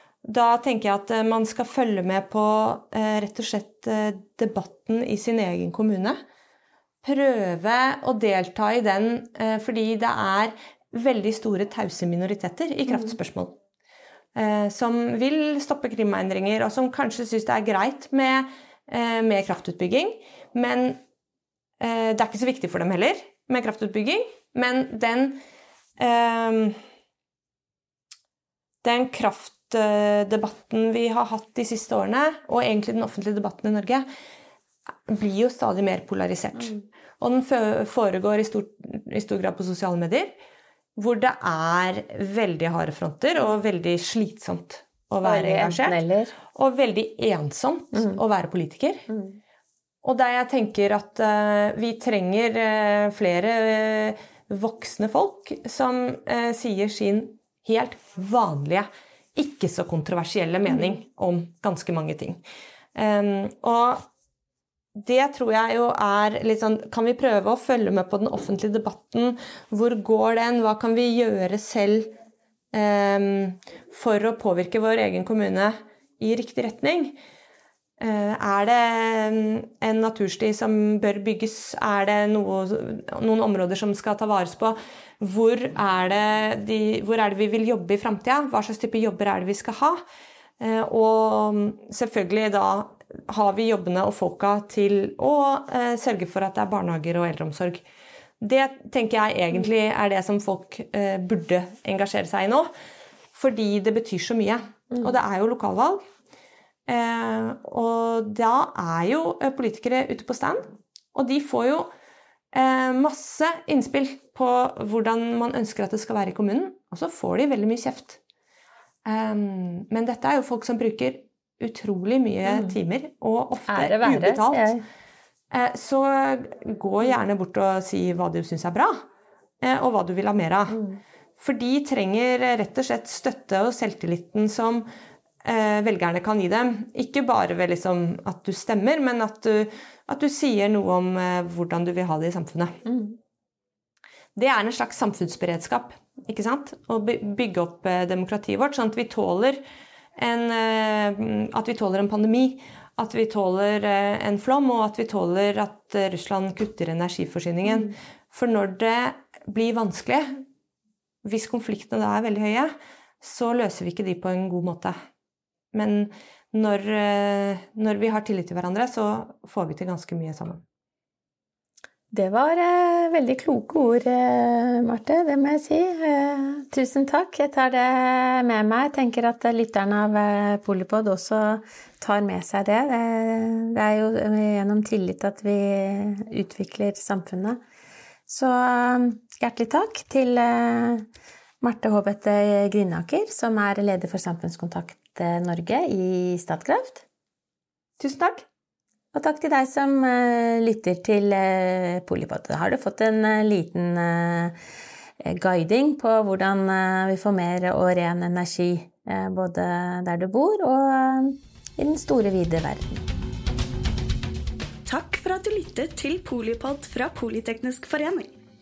da tenker jeg at eh, man skal følge med på eh, rett og slett debatten i sin egen kommune. prøve å delta i den fordi det er veldig store tause minoriteter i kraftspørsmål. Eh, som vil stoppe klimaendringer, og som kanskje syns det er greit med, med kraftutbygging. Men det er ikke så viktig for dem heller med kraftutbygging. Men den Den kraftdebatten vi har hatt de siste årene, og egentlig den offentlige debatten i Norge, blir jo stadig mer polarisert. Mm. Og den foregår i stor, i stor, grad på sosiale medier, hvor det er veldig harde fronter og veldig slitsomt å være engasjert. Og veldig ensomt mm. å være politiker. Mm. Og der jeg tenker at uh, vi trenger uh, flere uh, voksne folk som sier sin helt vanlige, ikke så kontroversielle mening mm. om ganske mange ting. Um, og det tror jeg jo er litt sånn Kan vi prøve å følge med på den offentlige debatten? Hvor går den? Hva kan vi gjøre selv um, for å påvirke vår egen kommune i riktig retning? Uh, er det en natursti som bør bygges? Er det noe, noen områder som skal ta vares på? Hvor er det, de, hvor er det vi vil jobbe i framtida? Hva slags type jobber er det vi skal ha? Uh, og selvfølgelig da har vi jobbene og folka til å eh, sørge for at det er barnehager og eldreomsorg. Det tenker jeg egentlig er det som folk eh, burde engasjere seg i nå. Fordi det betyr så mye. Mm. Og det er jo lokalvalg. Eh, og da er jo eh, politikere ute på stand. Og de får jo eh, masse innspill på hvordan man ønsker at det skal være i kommunen. Og så får de veldig mye kjeft. Eh, men dette er jo folk som bruker utrolig mye mm. timer, og ofte være, ubetalt. Jeg. Eh, så gå gjerne bort og si hva du syns er bra, eh, og hva du vil ha mer av. Mm. For de trenger rett og slett støtte og selvtilliten som velgerne kan gi dem. Ikke bare ved liksom at du stemmer, men at du, at du sier noe om hvordan du vil ha det i samfunnet. Mm. Det er en slags samfunnsberedskap. ikke sant? Å bygge opp demokratiet vårt, sånn at vi tåler en, eh, at vi tåler en pandemi, at vi tåler eh, en flom, og at vi tåler at eh, Russland kutter energiforsyningen. Mm. For når det blir vanskelig, hvis konfliktene da er veldig høye, så løser vi ikke de på en god måte. Men når, når vi har tillit til hverandre, så får vi til ganske mye sammen. Det var eh, veldig kloke ord, eh, Marte. Det må jeg si. Eh, tusen takk. Jeg tar det med meg. Jeg tenker at lytterne av eh, Polipod også tar med seg det. det. Det er jo gjennom tillit at vi utvikler samfunnet. Så eh, hjertelig takk til eh, Marte Håbete Grinaker, som er leder for Samfunnskontakt Norge i Statkraft. Tusen takk. Og takk til deg som uh, lytter til Polipod. Da Har du fått en liten guiding på hvordan vi får mer og ren energi både der du bor og i den store, vide verden. Takk for at du lyttet til Polipod fra Politeknisk forening.